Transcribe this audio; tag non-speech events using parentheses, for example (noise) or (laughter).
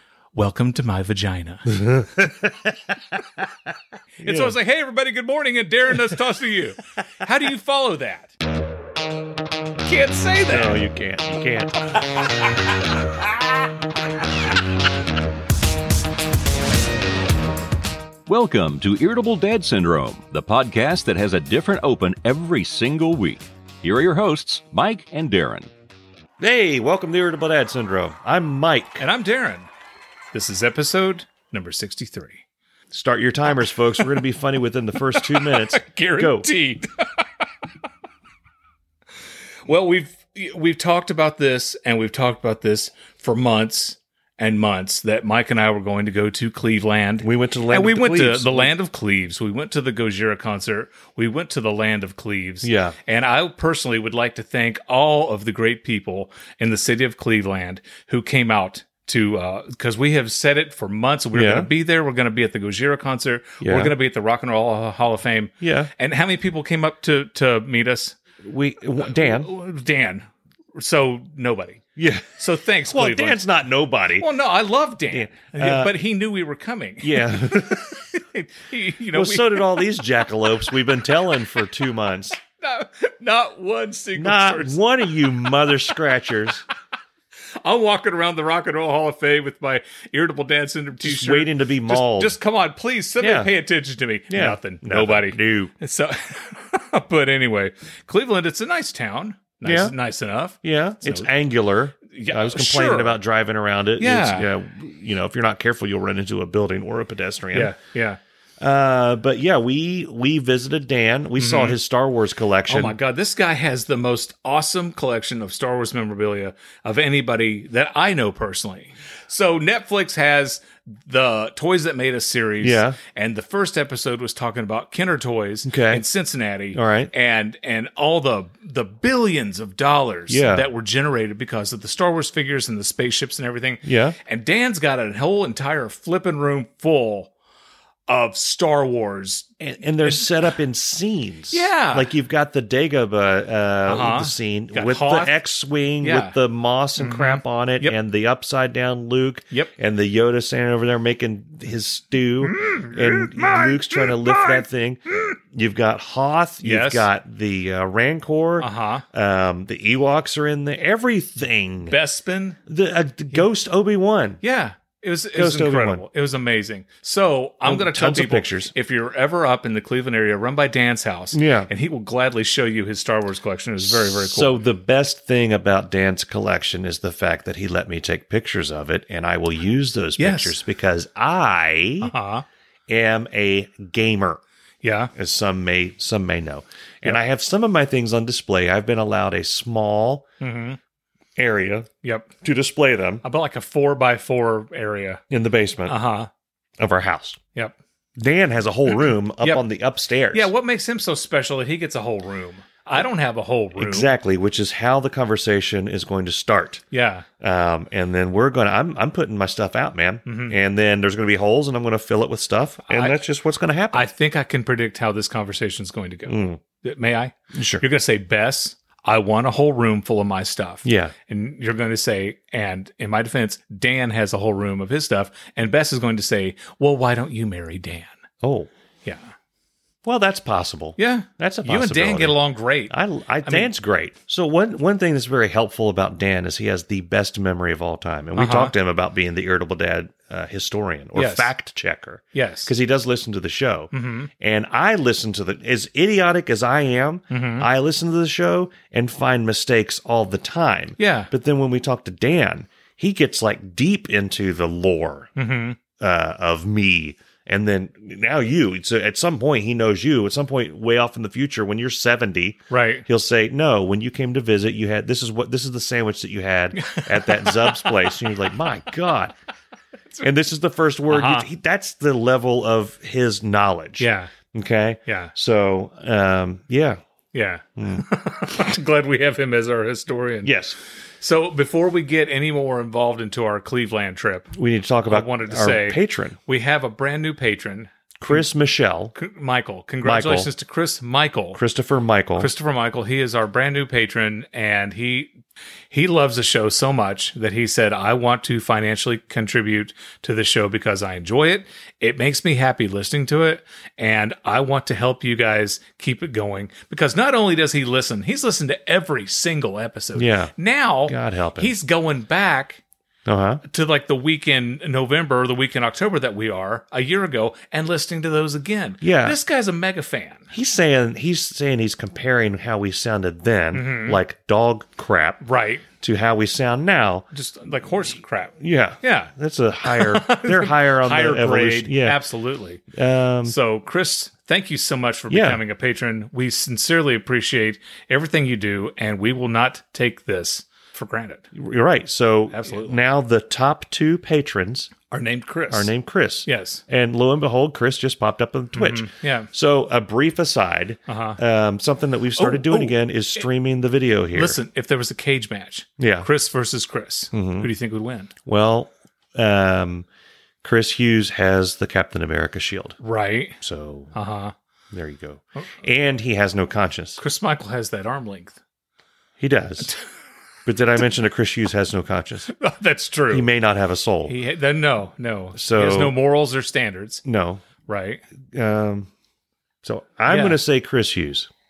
Welcome to my vagina. and so I was like, hey, everybody, good morning. And Darren, let's talk to you. How do you follow that? Can't say that. No, you can't. You can't. Welcome to Irritable Dad Syndrome, the podcast that has a different open every single week. Here are your hosts, Mike and Darren. Hey, welcome to Irritable Dad Syndrome. I'm Mike. And I'm Darren. This is episode number 63. Start your timers, folks. We're going to be funny within the first two (laughs) minutes. Go. Guaranteed. (laughs) well, we've we've talked about this and we've talked about this for months and months that Mike and I were going to go to Cleveland. We went to the land. and we of the went Cleves. to the land of Cleves. We went to the Gojira concert. We went to the land of Cleves. Yeah. And I personally would like to thank all of the great people in the city of Cleveland who came out to because we have said it for months. We're Yeah. going to be there. We're going to be at the Gojira concert. Yeah. We're going to be at the Rock and Roll Hall of Fame. Yeah. And how many people came up to to meet us? We w- Dan. Dan. So nobody. Yeah. So thanks, Well, Cleveland. Dan's not nobody. well, no, I love Dan, Dan. Uh, but he knew we were coming. (laughs) yeah. He- you know, (laughs) well, we- so did all these jackalopes we've been telling for two months. not, not one single Not person. one of you mother scratchers I'm walking around the Rock and Roll Hall of Fame with my irritable Dan syndrome t-shirt. just waiting to be Just- mauled. Just, come on, please. Somebody Yeah. pay attention to me. Yeah. Nothing. Nobody. No. So, (laughs) but anyway, Cleveland. It's a nice town. Nice, Yeah. nice enough. Yeah, it's angular. Yeah, I was complaining sure. about driving around it. It's- Yeah. yeah, you know, if you're not careful, you'll run into a building or a pedestrian. Yeah, yeah. Uh, but yeah, we we visited Dan. We saw his Star Wars collection. Mm-hmm. Oh my God, this guy has the most awesome collection of Star Wars memorabilia of anybody that I know personally. So Netflix has the Toys That Made Us series. Yeah. And the first episode was talking about Kenner Toys Okay. in Cincinnati. All right. And and all the the billions of dollars Yeah. that were generated because of the Star Wars figures and the spaceships and everything. Yeah. And Dan's got a whole entire flipping room full of Star Wars And, and they're set up in scenes. Yeah. like you've got the Dagobah uh, Uh-huh. scene Got with Hoth. the X-wing Yeah. Mm-hmm. with the moss and crap on it, Yep. and the upside down Luke. Yep. and the Yoda standing over there making his stew, Mm, and Luke's trying to lift that thing. You've got Hoth. You've Yes. got the uh, Rancor. Uh-huh. Um, the Ewoks are in there. Everything. Bespin. the, uh, the Ghost Obi Wan. Yeah. It was, it Ghost was Obi-Wan. incredible. It was amazing. So I'm Oh, going to tell tons of people pictures. if you're ever up in the Cleveland area, run by Dan's house. Yeah. and he will gladly show you his Star Wars collection. It was very very cool. So the best thing about Dan's collection is the fact that he let me take pictures of it, and I will use those Yes. pictures because I uh-huh. am a gamer, yeah, as some may some may know, and I have some of my things on display. I've been allowed a small Mm-hmm. area yep. to display them About like a four by four area. in the basement Uh huh. of our house. Yep. Dan has a whole room up Yep. on the upstairs. Yeah. What makes him so special that he gets a whole room? I don't have a whole room. exactly, which is how the conversation is going to start. Yeah. um, and then we're gonna I'm I'm putting my stuff out, man. And then there's gonna be holes, and I'm gonna fill it with stuff, and Mm-hmm. I- that's just what's gonna happen. I think I can predict how this conversation is going to go. Mm. May I? sure. You're going to say, Bess, I want a whole room full of my stuff. Yeah. And you're going to say, and in my defense, Dan has a whole room of his stuff. And Bess is going to say, well, why don't you marry Dan? Oh, Yeah. well, that's possible. Yeah. That's a You and Dan possibility. get along great. I, I, Dan's great. So one one thing that's very helpful about Dan is he has the best memory of all time, and we Uh-huh. talked to him about being the irritable dad uh, historian or Yes. fact checker. yes. because he does listen to the show. Mhm. And I listen to the as idiotic as I am, Mm-hmm. I listen to the show and find mistakes all the time. Yeah. But then when we talk to Dan, he gets like deep into the lore Mhm. uh, of me. And then now you. So at some point he knows you. At some point way off in the future, when you're 70, Right. (laughs) he'll say, No, when you came to visit, you had this is what this is the sandwich that you had (laughs) at that Zub's place. And you're like, My God. And this is the first word. you- Uh-huh. he- that's the level of his knowledge. Yeah. Okay. Yeah. So, um, yeah. Yeah. (laughs) Glad we have him as our historian. Yes. So before we get any more involved into our Cleveland trip, We need to talk about wanted to our say- patron, we have a brand new patron, Chris Michelle, C- Michael. Congratulations to Chris Michael. Christopher Michael. Christopher Michael, he is our brand new patron and he he loves the show so much that he said I want to financially contribute to the show because I enjoy it. It makes me happy listening to it and I want to help you guys keep it going because not only does he listen, he's listened to every single episode. Yeah. Now, God help him. he's going back uh huh. to like the week in November or the week in October that we are a year ago and listening to those again. Yeah. This guy's a mega fan. He's saying he's saying he's comparing how we sounded then, Mm-hmm. like dog crap, Right. to how we sound now. Just like horse crap. Yeah. Yeah. That's (laughs) a higher. They're higher on higher the evolution. grade. Yeah. absolutely. Um, So, Chris, thank you so much for Yeah. becoming a patron. We sincerely appreciate everything you do, and we will not take this for granted. you're right. So Absolutely. now the top two patrons Our named Chris. are named Chris. Yes. Mm-hmm. And lo and behold, Chris just popped up on Twitch. Yeah. Uh-huh. So a brief aside, um, something that we've started Oh, doing oh. again is streaming the video here. Listen, if there was a cage match, Yeah. Mm-hmm. Chris versus Chris, who do you think would win? Well, um, Chris Hughes has the Captain America shield. Right. So Uh huh. there you go. Oh. And he has no conscience. Chris Michael has that arm length. (laughs) He does. but did I mention that Chris Hughes has no conscience? That's true. He He, may not have a soul. then no, no. So- he has no morals or standards. no. Right. Um, so I'm Yeah. going to say Chris Hughes.